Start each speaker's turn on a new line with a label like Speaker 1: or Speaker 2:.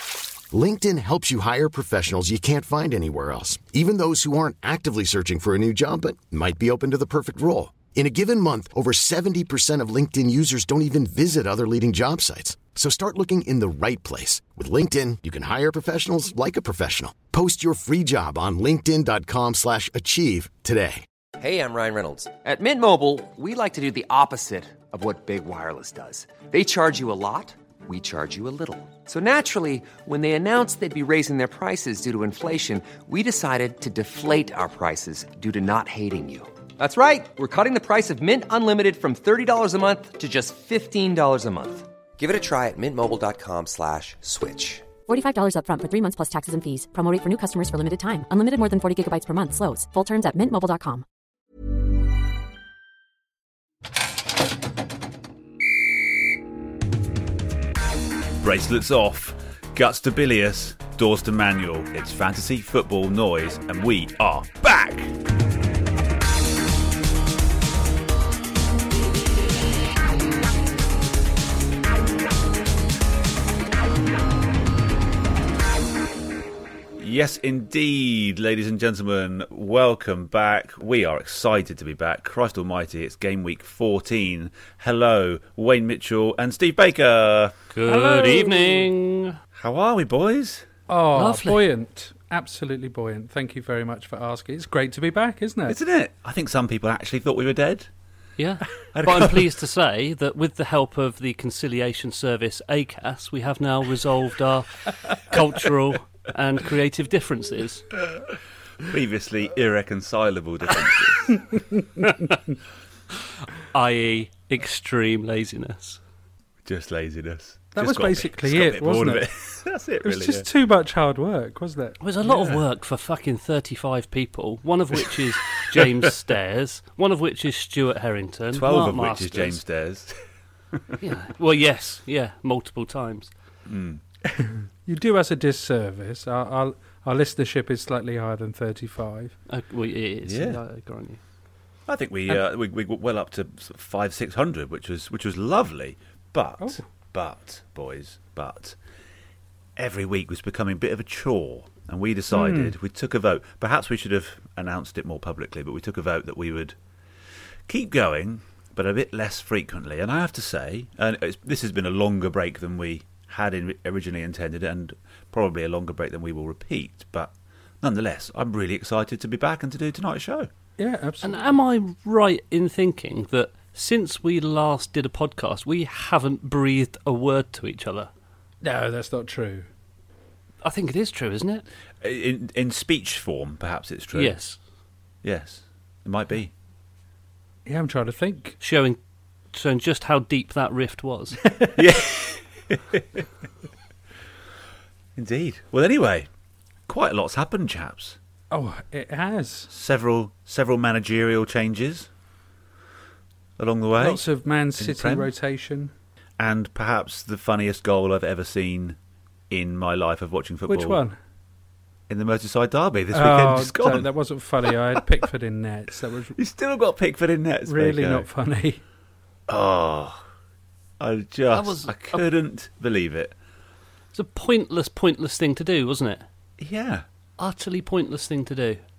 Speaker 1: LinkedIn helps you hire professionals you can't find anywhere else, even those who aren't actively searching for a new job but might be open to the perfect role. In a given month, over 70% of LinkedIn users don't even visit other leading job sites. So start looking in the right place. With LinkedIn, you can hire professionals like a professional. Post your free job on linkedin.com slash achieve today.
Speaker 2: Hey, I'm Ryan Reynolds. At Mint Mobile, we like to do the opposite of what Big Wireless does. They charge you a lot, we charge you a little. So naturally, when they announced they'd be raising their prices due to inflation, we decided to deflate our prices due to not hating you. That's right. We're cutting the price of Mint Unlimited from $30 a month to just $15 a month. Give it a try at mintmobile.com slash switch.
Speaker 3: $45 upfront for three months plus taxes and fees. Promo rate for new customers for limited time. Unlimited more than 40 gigabytes per month. Slows. Full terms at mintmobile.com.
Speaker 4: Bracelets off, guts to bilious, doors to manual. It's fantasy football noise, and we are back. Yes, indeed, ladies and gentlemen, welcome back. We are excited to be back. Christ Almighty, it's game week 14. Hello, Wayne Mitchell and Steve Baker.
Speaker 5: Good evening.
Speaker 4: How are we, boys?
Speaker 6: Oh,
Speaker 5: Lovely.
Speaker 6: buoyant. Absolutely buoyant. Thank you very much for asking. It's great to be back, isn't it?
Speaker 4: Isn't it? I think some people actually thought we were dead.
Speaker 5: Yeah.
Speaker 4: I'd
Speaker 5: But I'm
Speaker 4: go-
Speaker 5: pleased to say that with the help of the conciliation service ACAS, we have now resolved our cultural and creative differences.
Speaker 4: Previously irreconcilable differences.
Speaker 5: i.e., extreme laziness.
Speaker 4: just laziness.
Speaker 6: That
Speaker 4: Just
Speaker 6: was
Speaker 4: got a bit-
Speaker 6: basically
Speaker 4: just got a
Speaker 6: it,
Speaker 4: bit bored
Speaker 6: wasn't
Speaker 4: of
Speaker 6: it?
Speaker 4: That's it,
Speaker 6: It was
Speaker 4: really.
Speaker 6: just
Speaker 4: yeah.
Speaker 6: too much hard work, wasn't it?
Speaker 5: It was a lot of work for fucking 35 people, one of which is James Stairs, one of which is Stuart Harrington.
Speaker 4: Twelve
Speaker 5: Mark
Speaker 4: of which is
Speaker 5: Masters.
Speaker 4: James Stairs.
Speaker 5: Yeah. Well, yes, yeah, multiple times.
Speaker 6: You do us a disservice. Our, our, our listenership is slightly higher than 35.
Speaker 5: Uh, well, it is.
Speaker 4: Yeah.
Speaker 5: I agree on you.
Speaker 4: I think we, uh, we we got well up to sort of five six hundred, which was which was lovely. But
Speaker 6: Oh.
Speaker 4: but boys, but every week was becoming a bit of a chore, and we decided we took a vote. Perhaps we should have announced it more publicly, but we took a vote that we would keep going, but a bit less frequently. And I have to say, and it's, this has been a longer break than we had in, originally intended, and probably a longer break than we will repeat. But nonetheless, I'm really excited to be back and to do tonight's show.
Speaker 6: Yeah,
Speaker 5: And
Speaker 6: absolutely.
Speaker 5: am I right in thinking that since we last did a podcast, we haven't breathed a word to each other?
Speaker 4: uh,
Speaker 6: No, that's not true.
Speaker 5: I think it is true, isn't it?
Speaker 4: in in speech form, perhaps it's true.
Speaker 5: Yes.
Speaker 4: yes, it might be.
Speaker 6: Yeah, I'm trying to think.
Speaker 5: Showing, showing just how deep that rift was.
Speaker 4: Indeed. Well, anyway, quite a lot's happened, chaps.
Speaker 6: Oh, it has.
Speaker 4: Several several managerial changes along the way,
Speaker 6: Lots of Man City
Speaker 4: Prem?
Speaker 6: rotation.
Speaker 4: and perhaps the funniest goal I've ever seen in my life of watching football.
Speaker 6: Which one?
Speaker 4: In the Merseyside Derby this weekend.
Speaker 6: Oh,
Speaker 4: Just
Speaker 6: don't-
Speaker 4: gone.
Speaker 6: that wasn't funny. I had Pickford in nets. That was
Speaker 4: You still got Pickford in nets.
Speaker 6: really
Speaker 4: Baker.
Speaker 6: not funny.
Speaker 4: Oh, I just
Speaker 5: was
Speaker 4: I
Speaker 5: a-
Speaker 4: couldn't believe it.
Speaker 5: It's a pointless, pointless thing to do, wasn't it?
Speaker 4: Yeah.
Speaker 5: Utterly pointless thing to do.